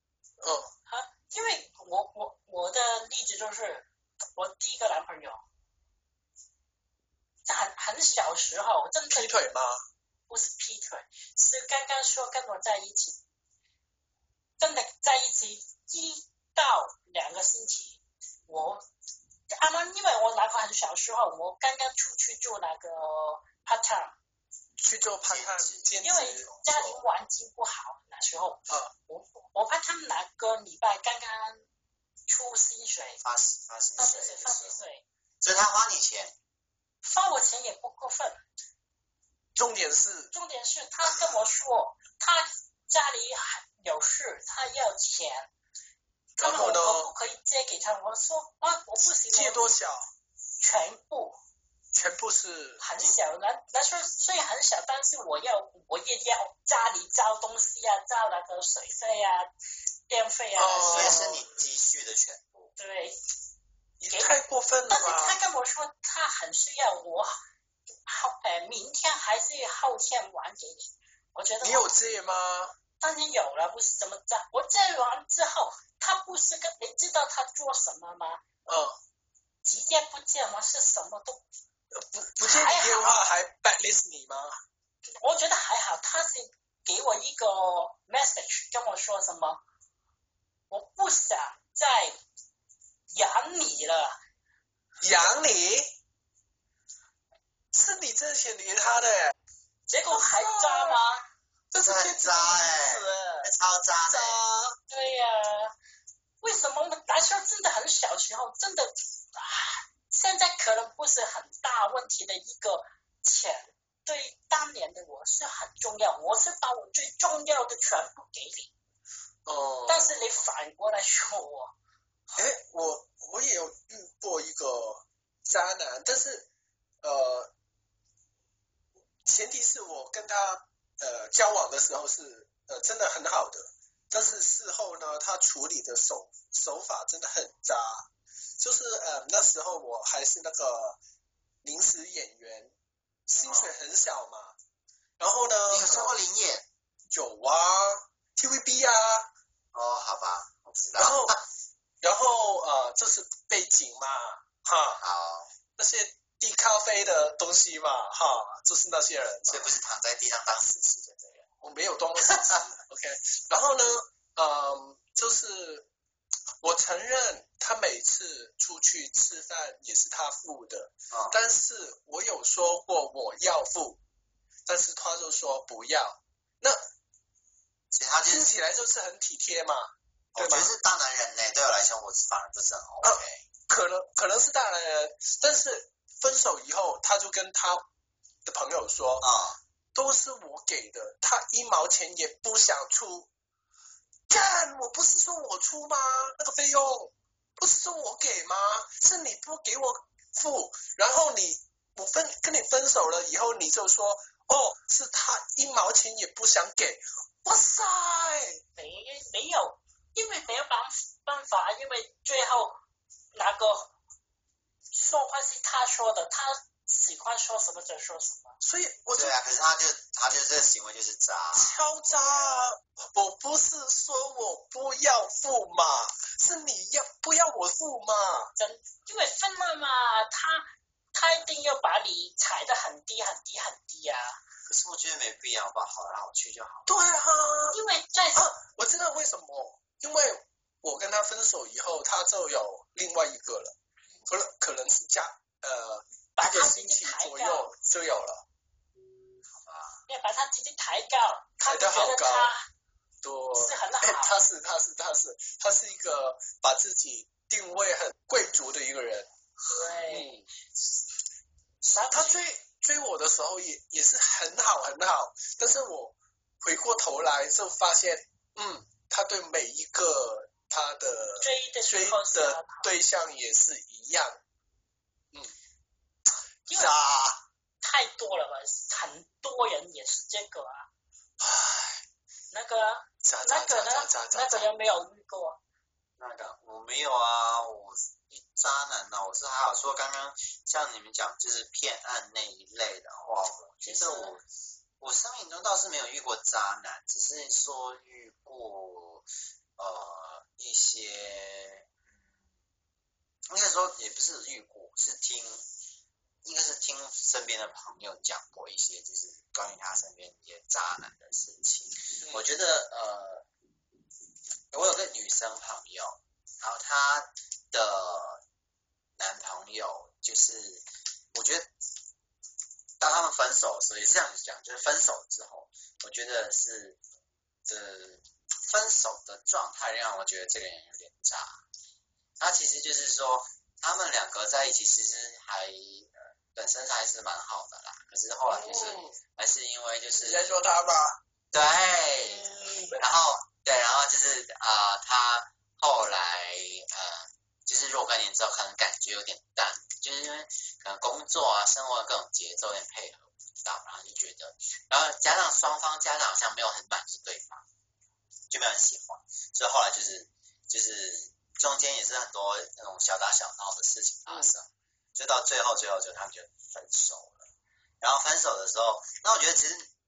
嗯啊，因为我我我的例子就是我第一个男朋友，在很很小时候，真的劈腿吗？不是劈腿，是刚刚说跟我在一起，真的在一起一到两个星期，我啊那因为我男朋友很小时候，我刚刚出去做那个 part time，去做 part time 兼因为职家庭环境不好，那时候啊，我我怕他们哪个礼拜刚刚出薪水，发发薪发薪水的水时发薪候，水，所以他花你钱，发我钱也不过分，重点是重点是他跟我说他家里有事，他要钱，他然们后呢，我不可以借给他，我说啊我不行，借我多少全部全部是很小，那那时候虽然很小，但是我要我也要家里交东西啊，交那个水费啊、电费啊哦所那以些，是你积蓄的全部。对。也太过分了但是他吧？跟我说他很需要我，后呃明天还是后天还给你。我觉得你我有借吗？当然有了，不是怎么着？我借完之后，他不是跟你知道他做什么吗？嗯，直接不见我是什么都，不不借你电话还 blacklist 你吗？我觉得还好，他是给我一个 message 跟我说什么，我不想再养你了。养你？是你挣钱给他的，结果还啊渣吗？这是骗子渣哎、欸那超渣渣的、对呀、为什么我们那时候真的很小时候，真的啊，现在可能不是很大问题的一个钱，对当年的我是很重要，我是把我最重要的全部给你，哦。但是你反过来说我，哎，我我也有遇过一个渣男，但是呃，前提是我跟他呃交往的时候是呃真的很好的，但是事后呢，他处理的手手法真的很渣，就是呃那时候我还是那个临时演员，薪水很小嘛，然后呢，哦你有收过零演？有啊，TVB 啊。哦，好吧，我知道。然后，然后呃，这是背景嘛，哈，好，那些低咖啡的东西嘛，哈，就是那些人嘛所以不是躺在地上当死尸就这样。我没有当过 OK。然 后呢，嗯，就是我承认他每次出去吃饭也是他付的，哦，但是我有说过我要付，但是他就说不要，其实他就听是，起来就是很体贴嘛，我对觉吧哦得？是大男人呢、对我来说，我反而不是很 OK。可能可能是大男人，但是分手以后，他就跟他的朋友说，啊，都是我给的，他一毛钱也不想出。干，我不是说我出吗？那个费用不是说我给吗？是你不给我付，然后你我分跟你分手了以后，你就说哦，是他一毛钱也不想给。哇塞，没没有，因为没有办办法，因为最后那个说话是他说的，他喜欢说什么就说什么。所以我就对啊，可是他就他就这个行为就是渣，敲诈啊！我不是说我不要付嘛，是你要不要我付嘛？真，因为分了嘛，他他一定要把你踩得很低很低很低啊，可是我觉得没必要吧，好来好去就好。对啊，因为在啊，我知道为什么，因为我跟他分手以后，他就有另外一个了，可能可能是加呃把一个他自星己期抬左高，右就有了，要把他自己抬高，他抬就得好觉得高他对，是很哎好，他是他是他是他是一个把自己定位很贵族的一个人，对，嗯，啥他追追我的时候也也是很好很好，但是我回过头来就发现，嗯，他对每一个他的追的追时候是啊的很好，对象也是一样，嗯因为渣。太多了吧，很多人也是这个啊，那个渣渣那渣个呢渣渣，渣那个渣，人没有遇过，那个我没有啊，我一渣男呢、啊我是还好说刚刚像你们讲就是偏暗那一类的话，我觉得我我生命中倒是没有遇过渣男，只是说遇过呃一些，嗯应该说也不是遇过，是听，应该是听身边的朋友讲过一些，就是关于他身边一些渣男的事情。我觉得呃，我有个女生朋友，然后她的男朋友就是，我觉得当他们分手的时候，也是这样子讲，就是分手之后，我觉得是这分手的状态让我觉得这个人有点渣。他其实就是说，他们两个在一起其实还、呃、本身还是蛮好的啦，可是后来就是、嗯还是因为就是你在说他吧？对。嗯然后对，然后就是啊、呃他后来呃，就是若干年之后，可能感觉有点淡，就是因为可能工作啊、生活的各种节奏有点配合不到，然后就觉得，然后加上双方家长好像没有很满意对方，就没有很喜欢，所以后来就是就是中间也是很多那种小打小闹的事情发生，就到最后最后就他们就分手了。然后分手的时候，那我觉得其实